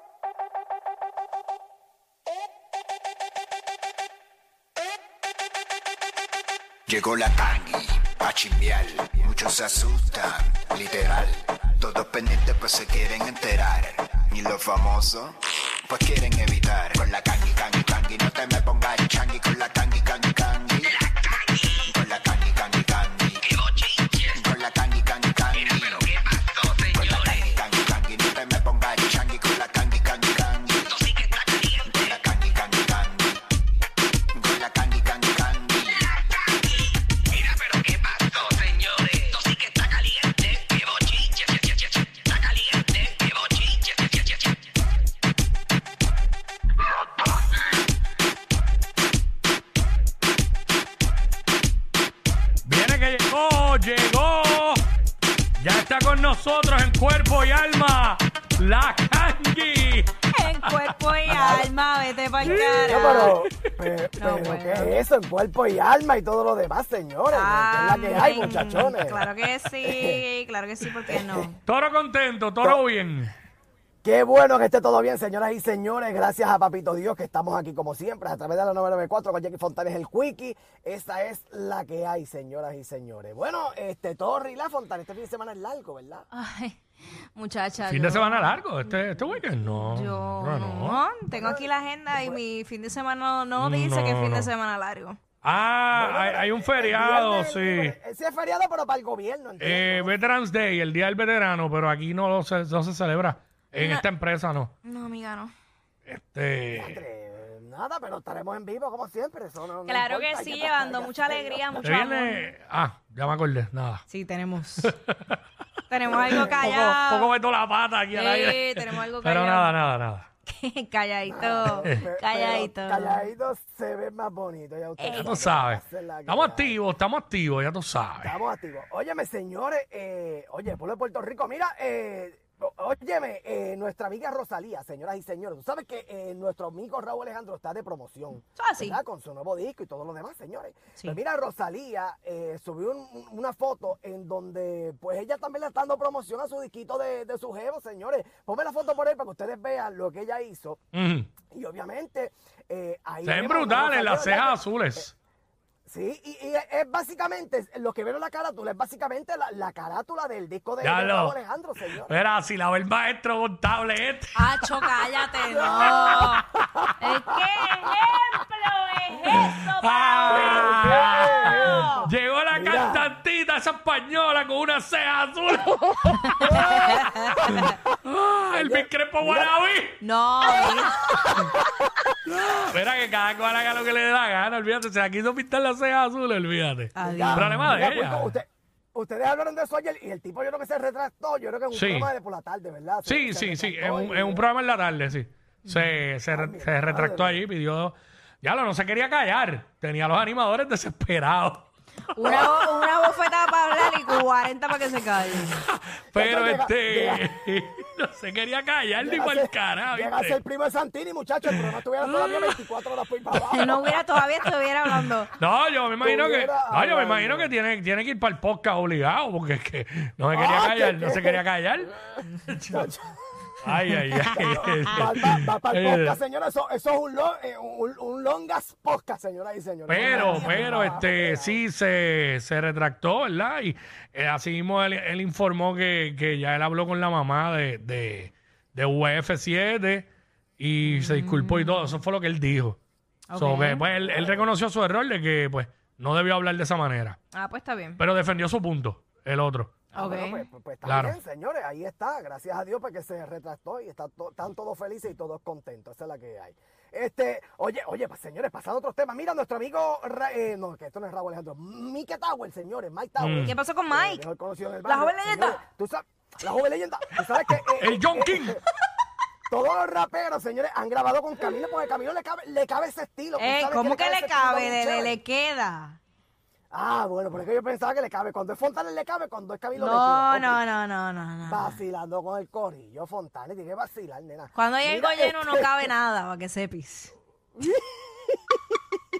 Llegó la tangi, pa' chimbiar, muchos se asustan, literal. Todos pendientes pues se quieren enterar, y los famosos pues quieren evitar. Con la tangi, tangi, tangi, no te me pongas changi, con la tangi, tangi, tangi. Con la tangi, tangi, tangi. Con la tangi, tangi, tangi. Con la tangi, tangi, tangi, no te me pongas changi, con la tangi, tangi, tangi. Con la tangi, tangi, tangi. Con la tangi, tangi, tangi. Mira, pero qué pasó, señores. Esto sí que está caliente, qué bochinche, che, che, che, che. Está caliente, qué bochinche, che, che, che, che. Viene que llegó, llegó. Ya está con nosotros en cuerpo y alma la Kangi. En cuerpo y alma, vete para el No, carajo. Ah, pero, pe- No, pero bueno. ¿qué es eso? El cuerpo y alma y todo lo demás, señores. ¿Qué es la que hay, Amén. muchachones. Claro que sí, claro que sí, ¿por qué no? Toro contento, toro bien. Qué bueno que esté todo bien, señoras y señores. Gracias a Papito Dios que estamos aquí como siempre a través de la 994 con Jackie Fontanes, el Quickie. Esa es la que hay, señoras y señores. Bueno, este, todo la Fontanes, este fin de semana es largo, ¿verdad? Ay, muchacha. Fin yo- de semana largo, este, este weekend no. Yo no, no. no, tengo aquí la agenda y mi fin de semana no dice que es No, fin no. de semana largo. Ah, hay, hay un feriado, El viernes, sí. el- Ese es feriado, pero para el gobierno, Eh, ¿entiendes? Veterans Day, el día del veterano, pero aquí no, lo se, no se celebra. En esta empresa no. No, amiga, no. Este, Eh, Nada, pero estaremos en vivo como siempre. Eso no, no Claro que importa, sí, ya está, llevando ya mucha está. alegría, te mucho amor. viene. Ah, ya me acordé, nada. Sí, tenemos. tenemos algo Poco, poco callado. meto la pata aquí al Sí, aire. tenemos algo Pero nada, callado. nada, nada. calladito, Pe- calladito. Eh. pero Calladito se ve más bonito. Ya, ustedes Ey. Ya tú saben. sabes. Esa es la que Estamos hay. activos, estamos activos, ya tú sabes. Estamos activos. Óyeme, señores. eh, oye, pueblo de Puerto Rico, mira. Eh, o- óyeme, eh, nuestra amiga Rosalía, señoras y señores. Tú sabes que eh, nuestro amigo Raúl Alejandro está de promoción. Eso es así. ¿verdad? Con su nuevo disco y todo lo demás, señores. Ah, Sí. Pero mira, Rosalía eh, subió un- una foto en donde, pues ella también le está dando promoción a su disquito de, de su jevo, señores. Ponme la foto por ahí para que ustedes vean lo que ella hizo. Mm. Y obviamente, eh, ahí. Se ven vemos a brutales Rosalía, las ¿verdad? cejas azules. Sí, y, y es básicamente, lo que vieron en la carátula, es básicamente la, la carátula del disco de, de Ya lo. Raúl Alejandro, señor. Mira, si la ve el maestro contable este. Acho, cállate, no. ¿Eh, ¿Qué ejemplo es eso para Ah, uno? Llegó la Mira. cantantita esa española con una ceja azul. Ah, el biscrepo guanabí. No, mira, Mira que cada cual haga lo que le da gana, olvídate. Se la quiso pintar la ceja azul, olvídate. Adiós. Problema de Mira, ella. Cuico, pues, usted- ustedes hablaron de eso ayer y el tipo yo creo que se retractó, yo creo que es un Sí. programa de por la tarde, ¿verdad? Se- Sí, se sí, sí. En retractó Ah, un, y- en un programa en la tarde, sí. Se, se, pues, re- se retractó allí, pidió. Ya lo, no se quería callar. Tenía a los animadores desesperados. una, bo- una bofetada para hablar y 40 para que se calle. Pero llega- este. no se quería callar ni Llega a para el ser- carajo, llega a ¿viste? Ah. ser primo de Santini, muchachos, el programa estuviera todavía 24 horas por ahí para abajo. No hubiera todavía estuviera hablando. No, yo me imagino que. Tuviera No, yo me hablando. imagino que tiene, tiene que ir para el podcast obligado, porque es que no se quería Ah, callar, ¿qué- no se qué? quería callar. Ay, ay, ay. Va, va- va para eh. el podcast, señora, eso, eso es un, long, eh, un, un longas podcast, señoras y señores. Pero, Una pero, mierda. este, sí se, se retractó, ¿verdad? Y eh, así mismo él, él informó que, que ya él habló con la mamá de, de, de UF7 y se disculpó y todo. Eso fue lo que él dijo. So, Ok. que, pues, él, él reconoció su error de que, pues, no debió hablar de esa manera. Ah, pues está bien. Pero defendió su punto, el otro. Ok. Bueno, pues, pues- pues está Claro. bien, señores, ahí está. Gracias a Dios porque se retractó y está to- están todos felices y todos contentos. Esa es la que hay. Este, oye, oye, pues, señores, pasando a otros temas. Mira, nuestro amigo, Ra- eh, no, que esto no es Raúl Alejandro, Mike Tower, señores, Mike Tower. Mm. ¿Qué pasó con Mike? mejor conocido en el La barrio. joven leyenda. Señores, ¿tú, sab- La joven leyenda. ¿Tú sabes que, eh, El John King. Todos los raperos, señores, han grabado con Camilo porque Camilo le cabe, le cabe ese estilo. Tú Eh, sabes ¿Cómo que ese le estilo cabe? bien Le, le- chévere. le queda. Ah, bueno, porque yo pensaba que le cabe. Cuando es Fontanes le cabe, cuando es Camilo le No, tira. Ok. no, no, no, no, no. Vacilando con el corillo, Fontanes, tiene que vacilar, nena. Cuando hay algo Mira, lleno no este, cabe nada, para que sepis.